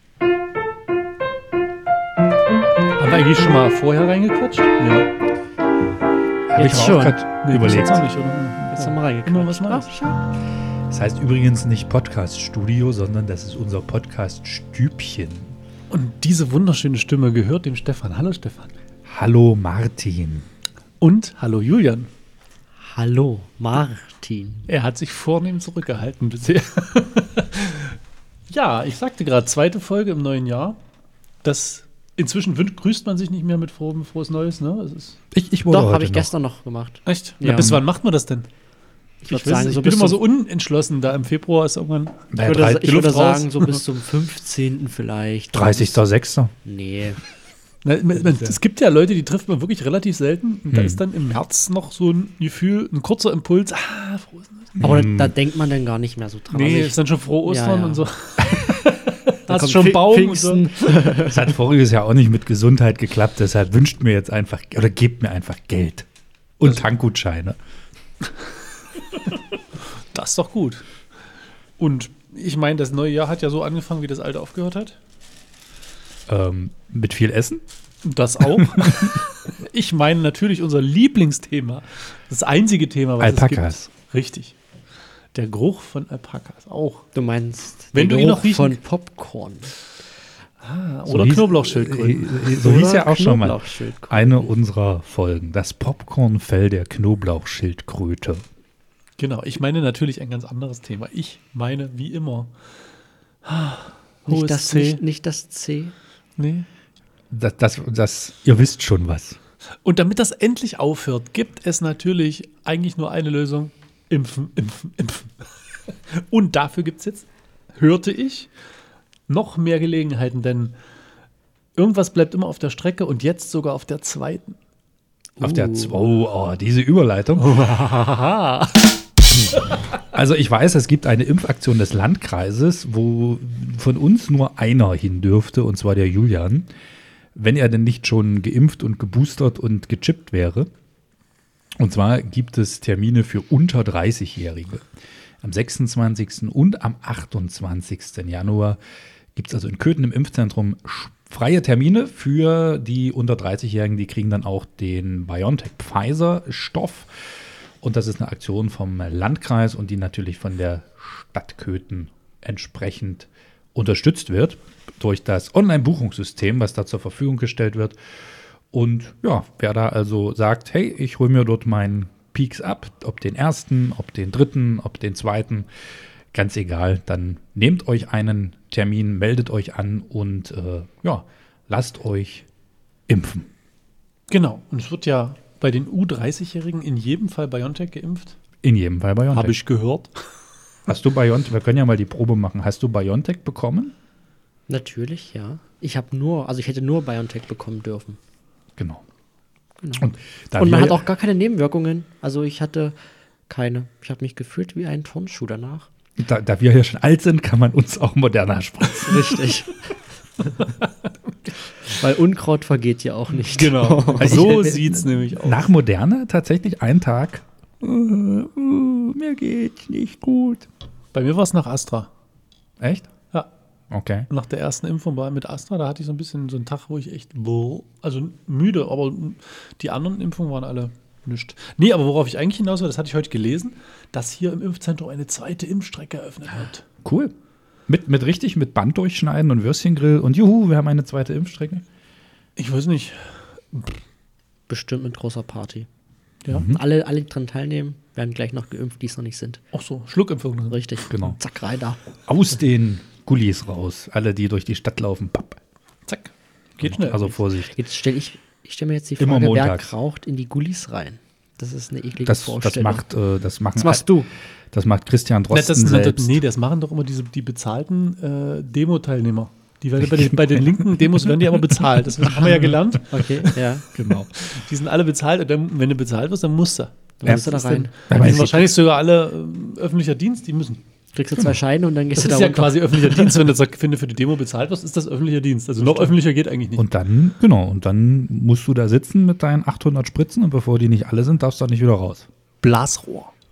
Haben wir eigentlich schon mal vorher reingequatscht? Ja. Hab Jetzt schon. Nee, überlegt. jetzt nicht, oder? Jetzt haben wir reingequatscht. Immer was. Ach. Das heißt übrigens nicht Podcast-Studio, sondern das ist unser Podcast-Stübchen. Und diese wunderschöne Stimme gehört dem Stefan. Hallo Stefan. Hallo Martin. Und hallo Julian. Hallo, Martin. Er hat sich vornehm zurückgehalten bisher. ja, ich sagte gerade, zweite Folge im neuen Jahr. Das inzwischen grüßt man sich nicht mehr mit frohem, frohes Neues, ne? Es ist Ich, ich wurde Doch, heute habe ich noch. gestern noch gemacht. echt. Ja. Na, bis wann macht man das denn? Ich würde weiß sagen, nicht, so ich bin immer so unentschlossen. Da im Februar ist irgendwann. ich Naja, würde, drei- ich würde Luft raus. sagen, so bis zum 15. vielleicht. 30.06. Nee. Na, man- man- es gibt ja Leute, die trifft man wirklich relativ selten. Und da Hm. ist dann im März noch so ein Gefühl, ein kurzer Impuls. Ah, frohes Neues. Aber Hm. da denkt man dann gar nicht mehr so dran. Nee, Also ist dann schon frohe Ostern Ja, ja. und so. da Hast schon Baum und so. Pfingsten. Das hat voriges Jahr auch nicht mit Gesundheit geklappt, deshalb wünscht mir jetzt einfach oder gebt mir einfach Geld. Und Tankgutscheine. Das ist doch gut. Und ich meine, das neue Jahr hat ja so angefangen, wie das alte aufgehört hat. Ähm, mit viel Essen. Das auch. ich meine natürlich unser Lieblingsthema. Das einzige Thema, was Alpakas. es gibt. Richtig. Der Geruch von Alpakas auch. Du meinst, Wenn der du ihn noch Geruch von Popcorn. Ah, So oder hieß- Knoblauchschildkröten. äh, äh, So hieß ja auch schon mal eine unserer Folgen. Das Popcornfell der Knoblauchschildkröte. Genau, ich meine natürlich ein ganz anderes Thema. Ich meine, wie immer. Ah, Nicht das, C. nicht, nicht das C. Nee. Das, das, das, ihr wisst schon was. Und damit das endlich aufhört, gibt es natürlich eigentlich nur eine Lösung. Impfen, impfen, impfen. Und dafür gibt es jetzt, hörte ich, noch mehr Gelegenheiten, denn irgendwas bleibt immer auf der Strecke und jetzt sogar auf der zweiten. Auf der Uh. Z- oh, oh, diese Überleitung. Also ich weiß, es gibt eine Impfaktion des Landkreises, wo von uns nur einer hin dürfte, und zwar der Julian, wenn er denn nicht schon geimpft und geboostert und gechippt wäre. Und zwar gibt es Termine für unter 30-Jährige. Am 26. und am 28. Januar gibt es also in Köthen im Impfzentrum freie Termine für die unter 30-Jährigen. Die kriegen dann auch den BioNTech-Pfizer-Stoff. Und das ist eine Aktion vom Landkreis und die natürlich von der Stadt Köthen entsprechend unterstützt wird durch das Online-Buchungssystem, was da zur Verfügung gestellt wird. Und ja, wer da also sagt, hey, ich hole mir dort meinen Peaks ab, ob den ersten, ob den dritten, ob den zweiten, ganz egal, dann nehmt euch einen Termin, meldet euch an und äh, ja, lasst euch impfen. Genau. Und es wird ja bei den U30-Jährigen in jedem Fall BioNTech geimpft. In jedem Fall BioNTech. Habe ich gehört. Hast du BioNTech, wir können ja mal die Probe machen. Hast du BioNTech bekommen? Natürlich, ja. Ich habe nur, also ich hätte nur BioNTech bekommen dürfen. Genau. Genau. Und, da Und man hat auch gar keine Nebenwirkungen. Also ich hatte keine. Ich habe mich gefühlt wie ein Turnschuh danach. da, da wir ja schon alt sind, kann man uns auch moderner spritzen. Richtig. Weil Unkraut vergeht ja auch nicht. Genau. Also so ich- sieht es nämlich aus. Nach Moderne tatsächlich ein Tag. äh, äh, mir geht's nicht gut. Bei mir war es nach Astra. Echt? Ja. Okay. Nach der ersten Impfung war mit Astra, da hatte ich so ein bisschen so einen Tag, wo ich echt, also müde, aber die anderen Impfungen waren alle nischt. Nee, aber worauf ich eigentlich hinaus will, das hatte ich heute gelesen, dass hier im Impfzentrum eine zweite Impfstrecke eröffnet wird. Cool. Mit, mit richtig mit Band durchschneiden und Würstchengrill und juhu, wir haben eine zweite Impfstrecke. Ich weiß nicht. Bestimmt mit großer Party. Ja. Alle, alle, die dran teilnehmen, werden gleich noch geimpft, die es noch nicht sind. Auch so, Schluckimpfungen. Richtig. Genau. Zack, rein da. Aus den Gullis raus. Alle, die durch die Stadt laufen. Papp. Zack. Geht schnell. Also Vorsicht. Jetzt stelle ich, ich stelle mir jetzt die Frage, wer raucht in die Gullis rein? Das ist eine eklige Das, das Vorstellung. macht, äh, das machen, das machst du. das macht Christian Drosten das, ne, selbst. nee, das machen doch immer diese, die bezahlten äh, Demo-Teilnehmer. Die werden bei den, bei den linken Demos werden die aber bezahlt. Das haben wir ja gelernt. Okay, ja. Genau. Die sind alle bezahlt und dann, wenn du bezahlt wirst, dann musst du. Dann musst du da Das ist rein. dann- Die es sind wahrscheinlich sogar alle ähm, öffentlicher Dienst, die müssen. Kriegst du zwei Scheine und dann gehst Das du da ist ja quasi öffentlicher Dienst. Wenn du sagst, wenn du für die Demo bezahlt wirst, ist das öffentlicher Dienst. Also noch öffentlicher geht eigentlich nicht. Und dann, genau, und dann musst du da sitzen mit deinen 800 Spritzen und bevor die nicht alle sind, darfst du auch nicht wieder raus. Blasrohr.